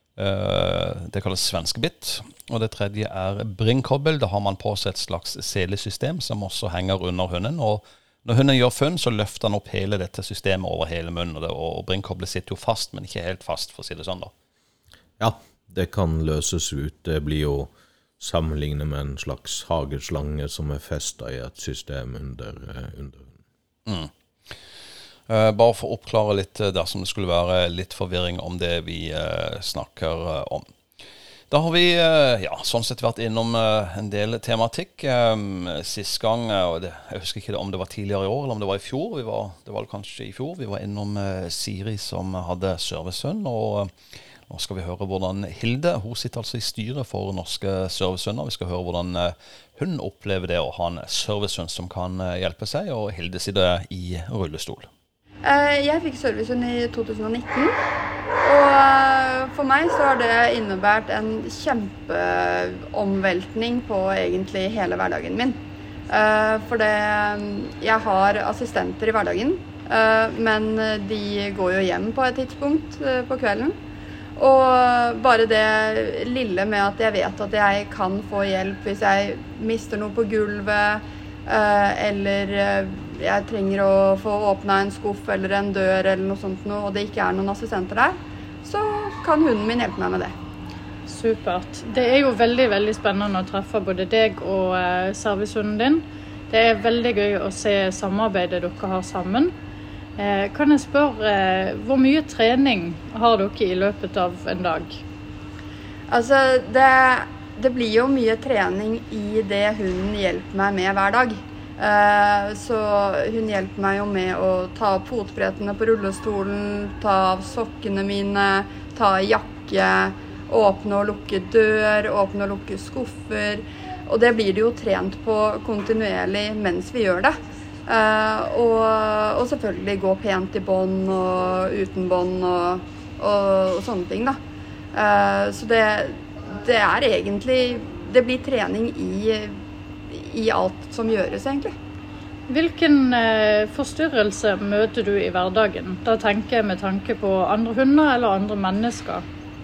Uh, det kalles svenskebitt. Og det tredje er bringkobbel. Da har man på seg et slags selesystem som også henger under hunden. Og når hunden gjør funn, så løfter han opp hele dette systemet over hele munnen. Og, det, sitter jo fast, men ikke helt fast, for å si det sånn. da. Ja, det kan løses ut. Det blir jo sammenlignet med en slags hageslange som er festa i et system under, eh, under hunden. Eh, bare for å oppklare litt eh, dersom det skulle være litt forvirring om det vi eh, snakker eh, om. Da har vi ja, sånn sett vært innom en del tematikk. Um, sist gang, og jeg husker ikke om det var tidligere i år eller om det var i fjor, var, det var kanskje i fjor, vi var innom Siri som hadde servicehund. og nå skal vi høre hvordan Hilde hun sitter altså i styret for Norske Servicehunder. Vi skal høre hvordan eh, hun opplever det å ha en servicehund som kan eh, hjelpe seg. Og Hilde sitter i rullestol. Eh, Jeg fikk servicehund i 2019. Og for meg så har det innebært en kjempeomveltning på egentlig hele hverdagen min. For det Jeg har assistenter i hverdagen, men de går jo hjem på et tidspunkt på kvelden. Og bare det lille med at jeg vet at jeg kan få hjelp hvis jeg mister noe på gulvet, eh, eller eh, jeg trenger å få åpna en skuff eller en dør eller noe sånt noe, og det ikke er noen assistenter der, så kan hunden min hjelpe meg med det. Supert. Det er jo veldig veldig spennende å treffe både deg og eh, servicehunden din. Det er veldig gøy å se samarbeidet dere har sammen. Eh, kan jeg spørre, eh, hvor mye trening har dere i løpet av en dag? Altså, det, det blir jo mye trening i det hunden hjelper meg med hver dag. Eh, så hun hjelper meg jo med å ta opp fotbrettene på rullestolen, ta av sokkene mine, ta i jakke, åpne og lukke dør, åpne og lukke skuffer. Og det blir det jo trent på kontinuerlig mens vi gjør det. Eh, og, og selvfølgelig gå pent i bånd og uten bånd og, og, og sånne ting, da. Eh, så det, det er egentlig Det blir trening i, i alt som gjøres, egentlig. Hvilken eh, forstyrrelse møter du i hverdagen? Da tenker jeg med tanke på andre hunder eller andre mennesker.